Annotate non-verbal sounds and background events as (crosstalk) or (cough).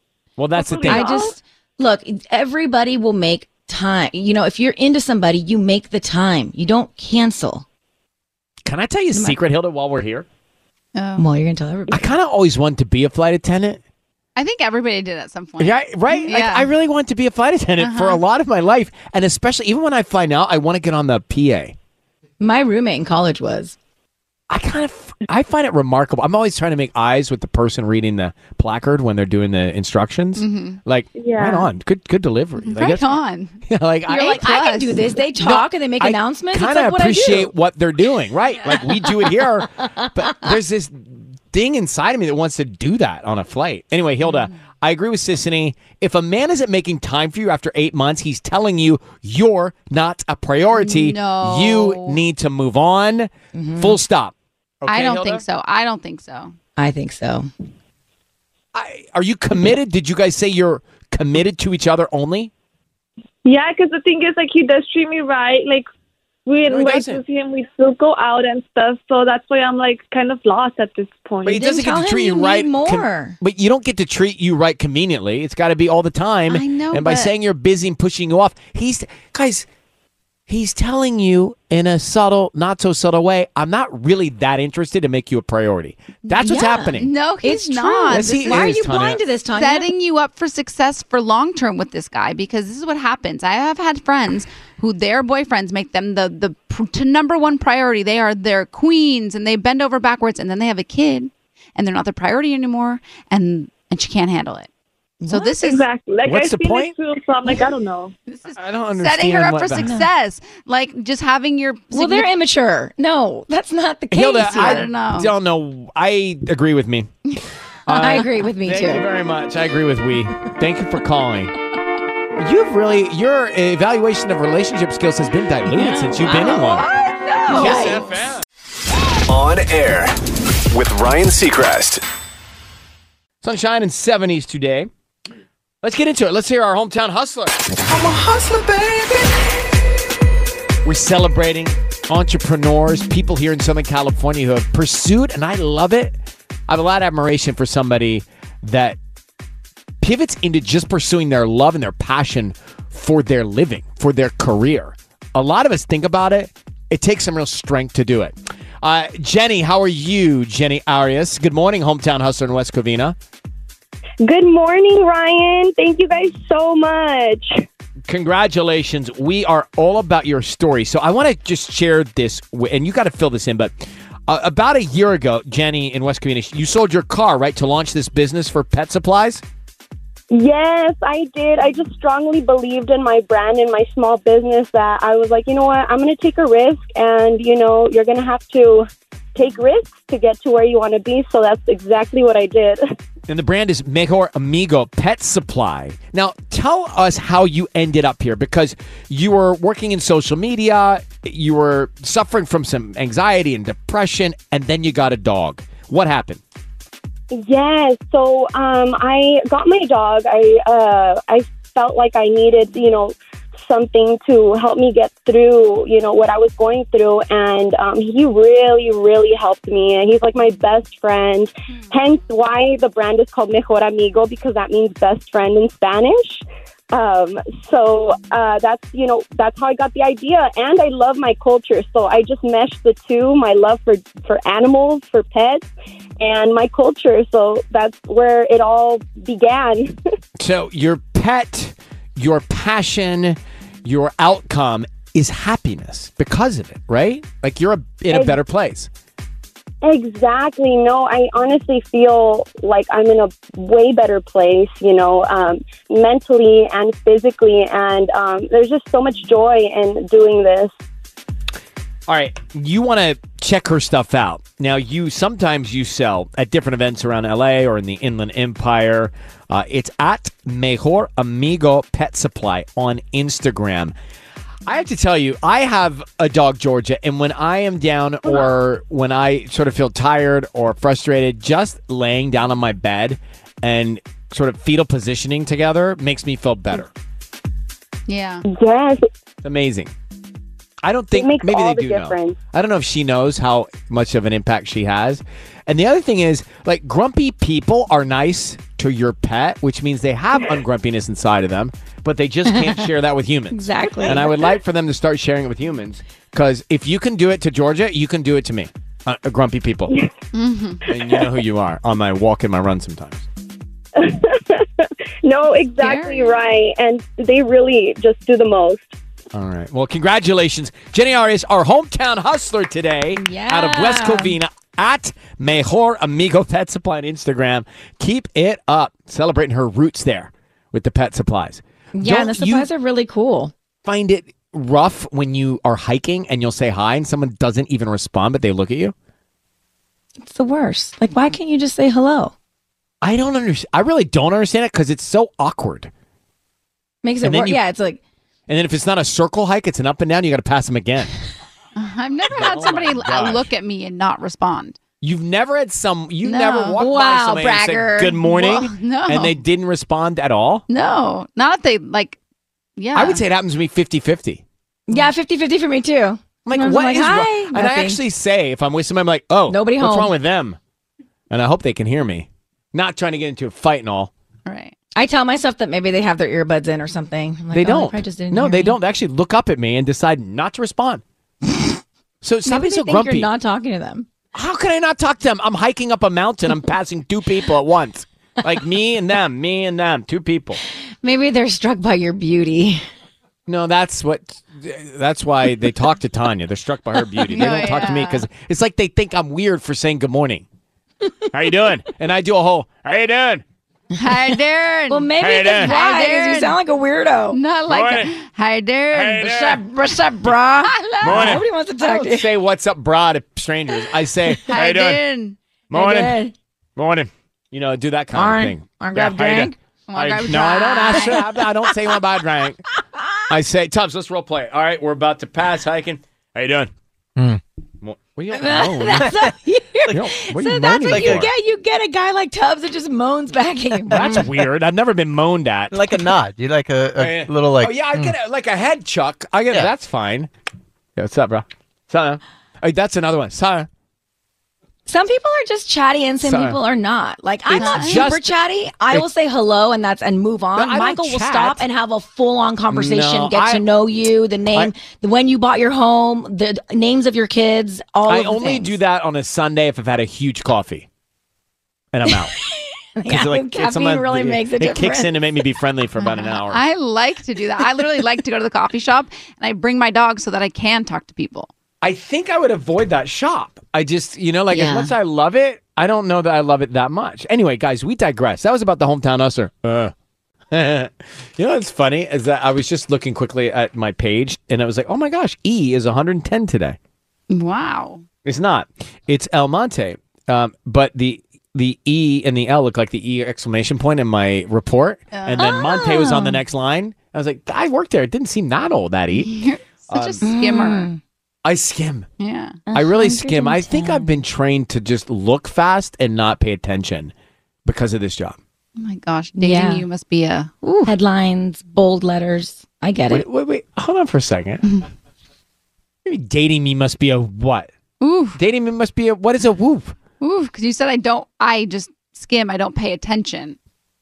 Well, that's the thing. I just look. Everybody will make time. You know, if you're into somebody, you make the time. You don't cancel. Can I tell you a secret, Hilda, while we're here? Oh, Oh. Well, you're gonna tell everybody. I kind of always wanted to be a flight attendant. I think everybody did at some point. Yeah, right. Like, Yeah. I really want to be a flight attendant for a Uh-huh. lot of my life, and especially even when I fly now, I want to get on the PA. My roommate in college was. I kind of I find it remarkable. I'm always trying to make eyes with the person reading the placard when they're doing the instructions. Mhm. Like, Yeah. right Mm-hmm. on, good good delivery. Like, that's- on. (laughs) Yeah, like You're like, I can do this. They talk and they make I announcements. It's kinda like what I appreciate do. what they're doing, right? Like we do it (laughs) here, but there's this thing inside of me that wants to do that on a flight. Anyway, Hilda, Mm. I agree with Sissany. If a man isn't making time for you after eight months, he's telling you you're not a priority. No. You need to move on. Mm-hmm. Full stop. I Okay, don't Hilda? think so. I don't think so. I think so. Are you committed? Did you guys say you're committed to each other only? Yeah, because the thing is, like, he does treat me right. Like, we No, he invite doesn't. to see him. We still go out and stuff. So that's why I'm like kind of lost at this point. But he doesn't get to treat you, right. con- but you don't get to treat you right conveniently. It's got to be all the time. I know, And by but- saying you're busy and pushing you off, he's guys. He's telling you in a subtle, not so subtle way. I'm not really that interested to make you a priority. That's what's Yeah. happening. No, he's It's true. not. Yes, he Why are is, you Tanya. blind to this, Tanya? Setting you up for success for long term with this guy because this is what happens. I have had friends who their boyfriends make them the the pr- to number one priority. They are their queens and they bend over backwards and then they have a kid and they're not the priority anymore and and she can't handle it. So this is exactly like I've seen it too, so I'm like, I don't (laughs) know. I don't setting her up for success, like just having your Well, they're significant- immature. No, that's not the case. Hilda, here. I don't know. I agree with me. Uh, I agree with me thank too. you very much. I agree with we. Thank you for calling. You've really your evaluation of relationship skills has been diluted since you've been in one. Yes, On air with Ryan Seacrest. Sunshine and 70s today. Let's get into it. Let's hear our hometown hustler. I'm a hustler, baby. We're celebrating entrepreneurs, people here in Southern California who have pursued, and I love it. I have a lot of admiration for somebody that pivots into just pursuing their love and their passion for their living, for their career. A lot of us think about it, it takes some real strength to do it. Uh, Jenny, how are you, Jenny Arias? Good morning, hometown hustler in West Covina. Good morning, Ryan. Thank you guys so much. Congratulations. We are all about your story. So I want to just share this, wi- and you got to fill this in, but uh, about a year ago, Jenny in West Covina, you sold your car, right, to launch this business for pet supplies? Yes, I did. I just strongly believed in my brand and my small business that I was like, you know what, I'm going to take a risk and, you know, you're going to have to take risks to get to where you want to be. So that's exactly what I did. (laughs) And the brand is Mejor Amigo Pet Supply. Now, tell us how you ended up here because you were working in social media, you were suffering from some anxiety and depression, and then you got a dog. What happened? Yes. So um, I got my dog. I uh, I felt like I needed, you know, something to help me get through, you know, what I was going through. And um, he really, really helped me. And he's like my best friend. Hence why the brand is called Mejor Amigo because that means best friend in Spanish. Um, so uh, that's you know that's how I got the idea, and I love my culture, so I just meshed the two: my love for for animals, for pets, and my culture. So that's where it all began. (laughs) So your pet, your passion, your outcome is happiness because of it, right? Like you're a, in a better place. Exactly. No, I honestly feel like I'm in a way better place, you know, um, mentally and physically. And um, there's just so much joy in doing this. All right, you want to check her stuff out. Now, you sometimes you sell at different events around LA or in the Inland Empire. Uh, it's at Mejor Amigo Pet Supply on Instagram. I have to tell you, I have a dog, Georgia, and when I am down or when I sort of feel tired or frustrated, just laying down on my bed and sort of fetal positioning together makes me feel better. Yeah. Yes. It's amazing. I don't think makes maybe all they the do know. difference. I don't know if she knows how much of an impact she has. And the other thing is, like, grumpy people are nice to your pet, which means they have ungrumpiness inside of them, but they just can't (laughs) share that with humans. Exactly. And I would like for them to start sharing it with humans because if you can do it to Georgia, you can do it to me. Uh, (laughs) grumpy people. (laughs) Mm-hmm. and you know who you are on my walk and my run sometimes. No, exactly right. And they really just do the most. All right. Well, congratulations. Jenny R is our hometown hustler today out of West Covina at Mejor Amigo Pet Supply on Instagram. Keep it up. Celebrating her roots there with the pet supplies. Yeah, Don't and the supplies you are really cool. find it rough when you are hiking and you'll say hi and someone doesn't even respond, but they look at you? It's the worst. Like, why can't you just say hello? I don't understand. I really don't understand it because it's so awkward. Makes it And then work. you- yeah, it's like And then if it's not a circle hike, it's an up and down. You got to pass them again. (laughs) I've never had somebody uh, Oh gosh. look at me and not respond. You've never had some. You No. never walked by Wow, somebody bragger. and said good morning, Well, no. and they didn't respond at all. No, not if (laughs) they like. Yeah, I would say it happens to me 50-50. yeah, 50-50 for me too. I'm Like, I'm what is hi, wrong? And I nothing. actually say if I'm with somebody, I'm like, oh, Nobody What's home. wrong with them? And I hope they can hear me. Not trying to get into a fight and all. Right. I tell myself that maybe they have their earbuds in or something. I'm like, they "Oh, don't. probably just didn't no, hear they me." don't. They actually look up at me and decide not to (laughs) respond. so stop being Maybe they so think grumpy. You're not talking to them. How can I not talk to them? I'm hiking up a mountain. I'm passing two people at once. Like me and them, me and them, two people. Maybe they're struck by your beauty. No, that's what. That's why they talk to Tanya. They're struck by her beauty. (laughs) They Oh, don't talk to me because it's like they think I'm weird for saying good morning. How you doing? And I do a whole. How you doing? Hi, Darren. well, maybe Hey, that's Darren. why. Hi, because You Darren. sound like a weirdo. Not like that. Hi, Darren. What's up, what's up, (laughs) brah? Morning. Nobody wants to I talk to don't you. say what's up, brah, to strangers. I (laughs) say how (laughs) Hi, you doing? Darren. Morning. Darren. Morning. You know, do that kind Morning. of thing. Wanna grab how you drink? doing? Wanna grab a no, I don't. drink? Actually, I, I don't say one by a (laughs) drink. I say, Tubbs, let's role play. All right, we're about to pass hiking. How you doing? Mo- What are (laughs) you moaning? That's not you. Yo, what are so you that's moaning what you for? get. You get a guy like Tubbs that just moans (laughs) back at you. That's weird. I've never been moaned at. Like a nod. You like a, a Yeah. little like. oh yeah, I mm. get it, like a head chuck. I get it. That's fine. Yeah, what's up, bro? Sorry. Hey, that's another one. Sorry. Some people are just chatty and some Sorry. people are not. Like I'm It's not just- super chatty. I will it- say hello and that's and move No, I on. don't Michael will chat. stop and have a full on conversation, No, get I- to know you, the name, the when you bought your home, the d- names of your kids, all I of the only things. do that on a Sunday if I've had a huge coffee, and I'm out. 'Cause, Yeah, caffeine sometimes really it, makes a It kicks in difference. to make me be friendly for about an hour. (laughs) I like to do that. I literally like to go to the coffee shop and I bring my dog so that I can talk to people. I think I would avoid that shop. I just, you know, like Yeah. as much as I love it, I don't know that I love it that much. Anyway, guys, we digress. That was about the hometown usher. Uh. (laughs) you know what's funny is that I was just looking quickly at my page and I was like, oh my gosh, E is 110 today. Wow. It's not. It's El Monte. Um, but the the E and the L look like the E exclamation point in my report. And then Monte was on the next line. I was like, I worked there. It didn't seem that old, that E. Such Um, a Mm. skimmer. I skim. Yeah. I really Uh-huh. skim. I think I've been trained to just look fast and not pay attention because of this job. Oh my gosh, dating Yeah. you must be a headlines, bold letters. I get wait, it. Mm-hmm. Wait, wait, hold on for a second. Maybe dating me must be a what? Oof. Dating me must be a what is a whoop? oof because you said I don't. I just skim. I don't pay attention.